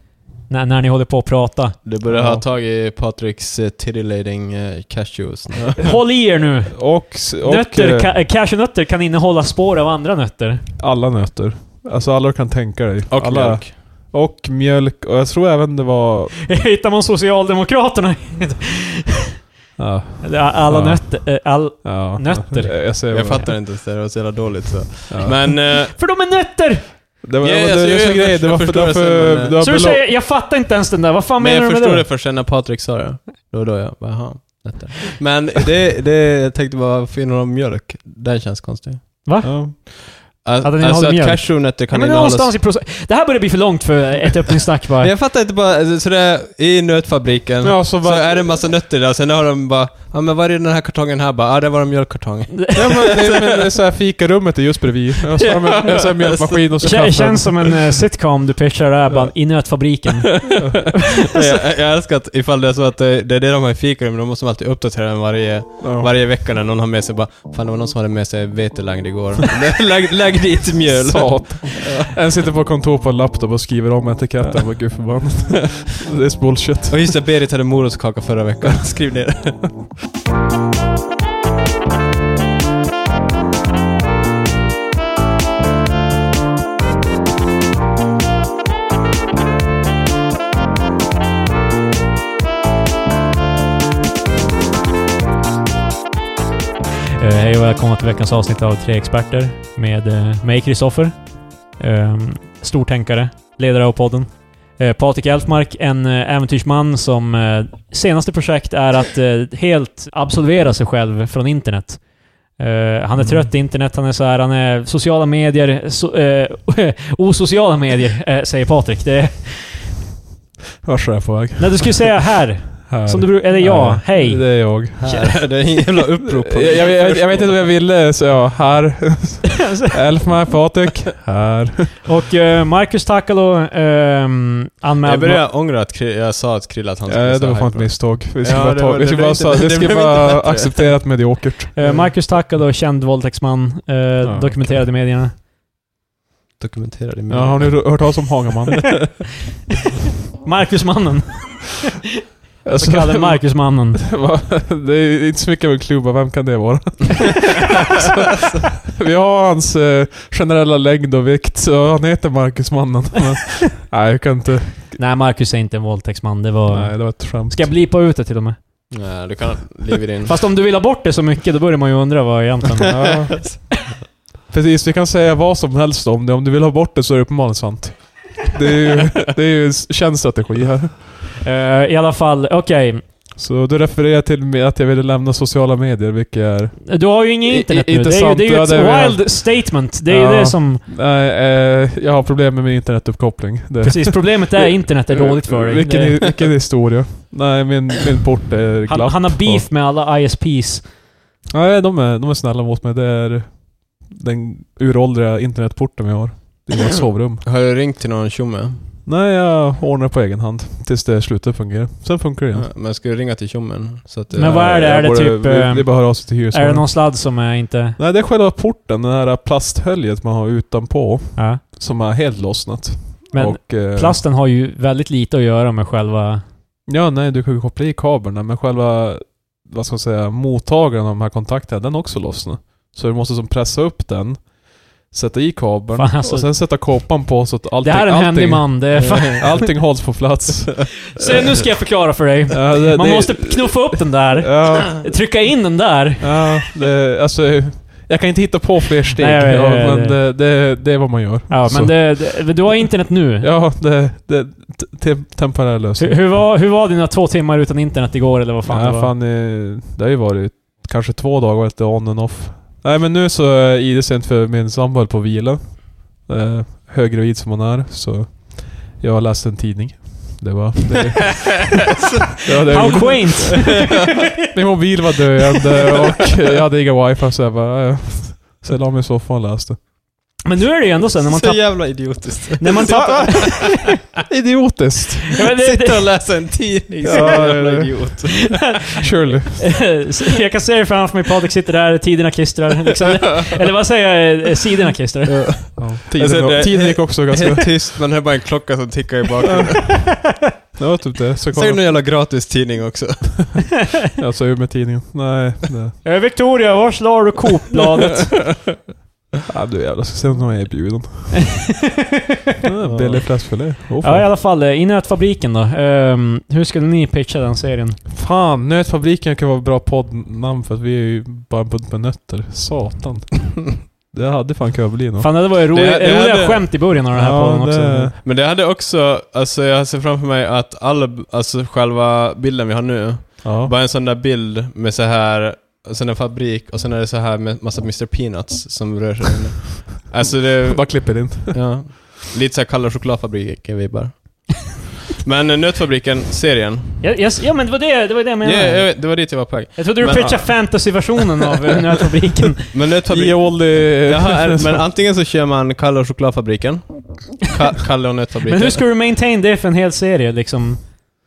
När, när ni håller på att prata. Du börjar Ja. ha tag i Patriks eh, titillating eh, cashews. nu. Håll i er nu! Och, s- och Nötter, eh, ka, eh, cashewnötter kan innehålla spår av andra nötter. alla nötter. Alltså alla du kan tänka dig. Och alla, mjölk. Och mjölk. Och jag tror även det var... Hittar man Socialdemokraterna? Ja, Eller alla Ja. nötter. eh, All, ja. Nötter. Jag, jag, ser Jag vad- fattar inte ens det, det var så jävla dåligt så. Ja. Men... eh, för de är nötter! Det var, Ja, det, alltså, det, jag- är så jag grejen. Det var för... förstår det därför- sen, men, det var Så du belopp- säger, jag fattar inte ens den där. Vad fan men menar jag du med förstod det det? först sen när Patrik sa det. Då och då jag bara, aha, detta. Men det, det, jag tänkte bara, varför innehåller de mjölk? Det känns konstigt. Ja. Al- den alltså innehåller att mjölk? cashewnötter Ja, kan men innehålla... någonstans i process... Det här börjar bli för långt för ett öppningssnack bara. Men jag fattar inte bara, alltså, så det är i nötfabriken Ja, så så, var- är det en massa nötter där, sen har de bara, ja men var är den här kartongen här? Bara, ja det var en mjölkkartong. Ja, men, det, men det är så här, fikarummet är just bredvid. Och så har de en, en sån här mjölkmaskin och så Kä- kaffe. känns som en eh, sitcom du pitchar där bara, i nötfabriken. jag, jag älskar att ifall det är så att det, det är det de har i fikarummet, då måste de alltid uppdatera den varje, Ja. varje vecka när någon har med sig bara, fan det var någon som hade med sig vetelagd igår. lägg, lägg dit mjöl. Satan. En sitter på kontor på en laptop och skriver om etiketten. Vad gud förbannat. Det är bullshit. Och just det, Berit hade morotskaka förra veckan. Skriv ner det. Eh, Hej och välkomna till veckans avsnitt av Tre Experter med eh, mig, Kristoffer. Eh, stortänkare, ledare av podden. Eh, Patrik Elfmark, en eh, äventyrsman som eh, senaste projekt är att eh, helt absolvera sig själv från internet. Eh, han är Mm. trött i internet, han är så här, han är sociala medier, so, eh, osociala medier, eh, säger Patrik. Det är, Vart är jag på väg? när du skulle säga här, Här. som du, bru- eller ja, Nej, hej. Det är jag. Det är en jävla upprop. Jag, jag, jag, jag vet inte om jag ville, så ja, här. Elfmark, Patrik. Här. Och eh, Marcus Takalo ehm, Jag anmäld... börjar ångra att Kri- jag sa att Krille att han Ja, Eh, det säga var fan ett hejfrån. misstag. Vi ska Ja, bara, det ta, var- vi ska det bara, blev sa, inte- vi det ska blev bara inte bättre. acceptera att mediokert. Eh, Marcus Takalo, känd våldtäktsman, eh, dokumenterade i medierna. Dokumentera det Ja, har ni hört talas om Hagamannen? Marcusmannen. Så kallade Marcusmannen. Va? Alltså, Det är inte så mycket av en klubba, vem kan det vara? Så- vi har hans eh, generella längd och vikt, så han heter Marcusmannen. Men, nej, jag kan inte... Nej, Marcus är inte en våldtäktsman. Det var... Nej, det var ett skämt. Ska jag blipa ut det till och med? Nej, du kan liv i din... Fast om du vill ha bort det så mycket, då börjar man ju undra vad egentligen... Ja. Precis, vi kan säga vad som helst om det. Om du vill ha bort det så är det uppenbarligen sant. Det är ju, det är ju känd strategi här. Eh, I alla fall, okej. Så du refererar till mig att jag ville lämna sociala medier, vilket är... Du har ju inget I- internet i- nu. inte Det är, ju, sant. det är ju Ja, ett det är väl- wild statement. Det är ju Ja. det som... Nej, eh, jag har problem med min internetuppkoppling. Det. Precis, problemet är internet är dåligt för dig. Vilken, Det- vilken historia. Nej, min, min port är glapp. han, han har beef med alla ISPs. Nej, de är, de är snälla mot mig. Det är den uråldriga internetporten vi har. Det är vårt sovrum. Har du ringt till någon tjomme? Nej, jag ordnar på egen hand. Tills det slutar fungera. Sen funkar det igen. Ja, Men ska du ringa till tjommen? Så att, eh, Men vad är det? Jag Är det borde- typ, Det eh, det är bara att höra av sig till Är det hyresvärden. någon sladd som är inte... Nej, det är själva porten. Det här plasthöljet man har utanpå. Ja. Som har helt lossnat. Men Och, eh, plasten har ju väldigt lite att göra med själva... Ja, nej, du kan ju koppla i kablarna, men själva vad ska man säga, mottagaren av de här kontakterna, den har också lossnat. Så du måste som pressa upp den, sätta i kabeln Fan, alltså. och sen sätta kåpan på så att allting, Det här är en händig allting, man. Det är fan... allting hålls på plats. Så nu ska jag förklara för dig. Ja, det- Man det- måste knuffa upp den där, Ja, trycka in den där. ja det, alltså, jag kan inte hitta på fler steg, Nej, jag vet, ja, jag vet, men det, det, det är vad man gör. Ja, Så. men det, det, du har internet nu. Ja, det, det te- te, temporär lösning. Hur, hur, var, hur var dina två timmar utan internet igår, eller vad fan Nej, det var? fan, eh, det har ju varit kanske två dagar lite on and off. Nej men nu så eh, är Ida sent för min sambo höll på att vila. Eh, höggravid som hon är, så jag har läst en tidning. Det var... Det, det, var det, How quaint! min mobil var döende och jag hade inga wifi så jag bara... eh, Så jag la mig i soffan och läste. Men nu är det ju ändå så här, när man så tappar... jävla idiotiskt. När man tappar... Idiotiskt! Ja, men det- Sitta och läsa en tidning. Så Ja, jävla eller- idiot. Surely. det- jag kan se det framför mig, Patrik sitter där, tiderna klistrar. Liksom. Eller vad säger jag? Eh, Sidorna klistrar. Tiden, Alltså, det- tiden gick också ganska... Helt tyst, men det är bara en klocka som tickar i bakgrunden. Det var typ det. Så Säg kolla. någon jävla gratis tidning också. Jag sa ur med tidningen. Nej, nej. Eh, Victoria, vars la du Coop-bladet? Ja, du jävlar, ska se om någon är erbjuden. Ja, Billig fläskfilé. Åh, Ja, i fan. alla fall. eh, I nötfabriken då. Ehm, hur skulle ni pitcha den serien? fan, Nötfabriken kan vara ett bra poddnamn för att vi är ju bara en bunt med nötter. Satan. Det hade fan kunnat bli något. Fan, det var ju roliga, Det- det roliga hade- skämt i början av den här podden också. det- Men det hade också, alltså jag ser framför mig att alla, alltså själva bilden vi har nu, Ja. bara en sån där bild med så här och sen en fabrik och sen är det så här med massa Mr Peanuts som rör sig inne. Alltså det, Bara klipper in. ja. Lite såhär kalla chokladfabriken vibbar. Men eh, Nötfabriken, serien. Ja, yes, ja, men det var det, det, var det jag Ja, menade. jag jag, vet, det var dit jag var på väg. trodde du men- pitchade fantasyversionen av eh, nötfabriken. Men Nötfabriken... Jolly... Jaha, är, men antingen så kör man Kalle och chokladfabriken. Ka, Kalle och nötfabriken. men hur ska du maintain det för en hel serie liksom?